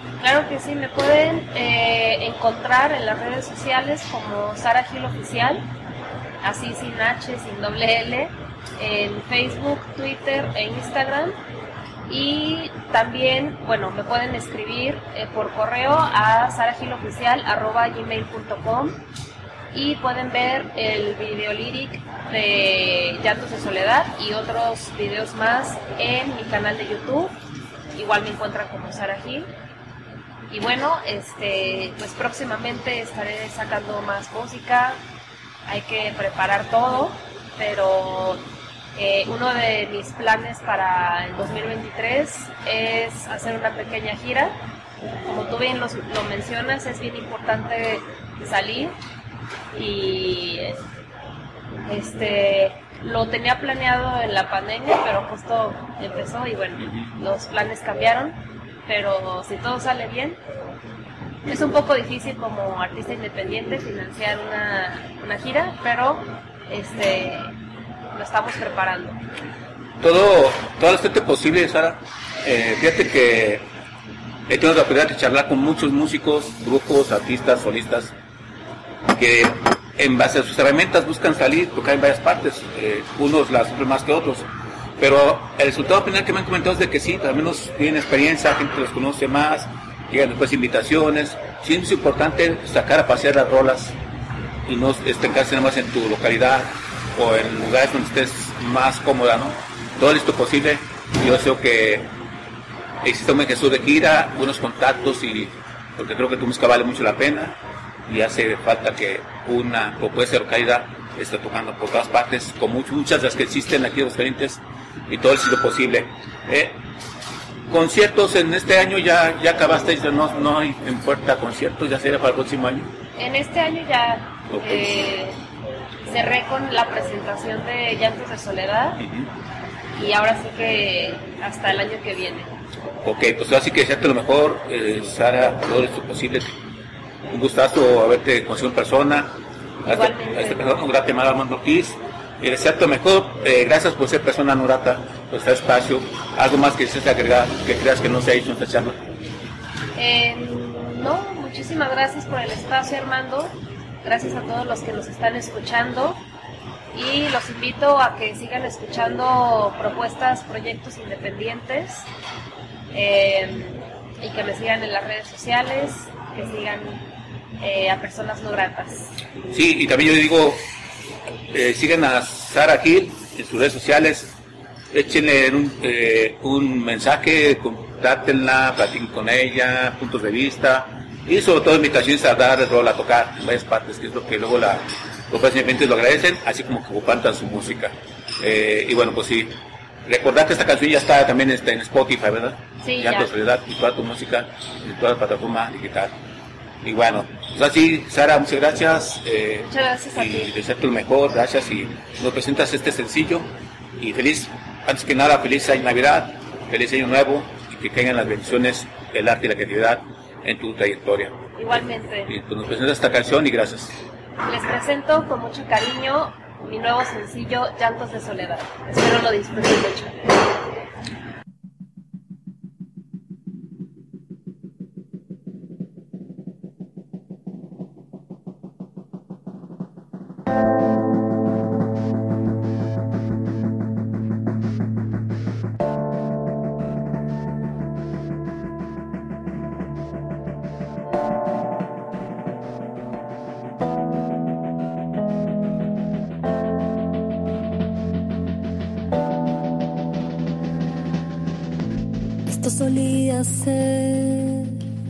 Claro que sí, me pueden eh, encontrar en las redes sociales como Sara Gil Oficial, así sin H, sin doble L, en Facebook, Twitter e Instagram. Y también, bueno, me pueden escribir eh, por correo a saragiloficial.gmail.com y pueden ver el video lyric de Llantos de Soledad y otros videos más en mi canal de YouTube igual me encuentran como Sara Gil. Y bueno, este, pues próximamente estaré sacando más música, hay que preparar todo, pero eh, uno de mis planes para el 2023 es hacer una pequeña gira. Como tú bien lo, lo mencionas, es bien importante salir y este lo tenía planeado en la pandemia, pero justo empezó y bueno, los planes cambiaron, pero si todo sale bien, es un poco difícil como artista independiente financiar una, gira, pero este lo estamos preparando. Todo, todo lo suerte posible, Sara. Eh, fíjate que he tenido la oportunidad de charlar con muchos músicos, grupos, artistas, solistas, que en base a sus herramientas buscan salir, tocar en varias partes, eh, unos las sufren más que otros. Pero el resultado final que me han comentado es de que sí, al menos tienen experiencia, gente los conoce más, llegan después invitaciones. Sí es importante sacar a pasear las rolas y no estancarse nada más en tu localidad o en lugares donde estés más cómoda, ¿no? Todo esto posible. Yo sé que existe un Jesús de gira, buenos contactos y porque creo que tu música vale mucho la pena y hace falta que una o puede ser localidad esté tocando por todas partes, con muchas de las que existen aquí en los clientes y todo el sitio posible. Eh, conciertos en este año ya ya acabaste, no, no hay en puerta conciertos, ya será para el próximo año. En este año ya eh, cerré con la presentación de Llantos de Soledad y ahora sí que hasta el año que viene. Ok, pues así que desearte lo mejor, eh, Sara, todo esto posible. Un gustazo haberte conocido en persona. Igualmente. A este persona, gracias, Armando Ortiz. Y desearte lo mejor, eh, gracias por ser persona nurata, por este espacio. Algo más que desees agregar, que creas que no se ha hecho en esta charla. Eh, no, muchísimas gracias por el espacio, Armando. Gracias a todos los que nos están escuchando y los invito a que sigan escuchando propuestas, proyectos independientes eh, y que me sigan en las redes sociales, que sigan eh, a personas no gratas. Sí, y también yo digo, eh, sigan a Sara Gil en sus redes sociales, échenle un, eh, un mensaje, contáctenla, platiquen con ella, puntos de vista y sobre todo invitaciones a dar el rol, a tocar en varias partes, que es lo que luego la, los pacientes lo agradecen, así como que compartan su música. Eh, y bueno, pues sí, recordar que esta canción ya está también está en Spotify, ¿verdad? Sí, ya. ya. tu soledad y toda tu música en toda la plataforma digital. Y bueno, pues así, Sara, muchas gracias. eh, Muchas gracias a y ti. desearte lo mejor, gracias y nos presentas este sencillo y feliz, antes que nada, feliz año Navidad, feliz año nuevo y que caigan las bendiciones del arte y la creatividad en tu trayectoria. Igualmente, Y pues nos presentas esta canción y gracias. les presento con mucho cariño mi nuevo sencillo Llantos de Soledad. Espero lo disfruten mucho. Esto solía ser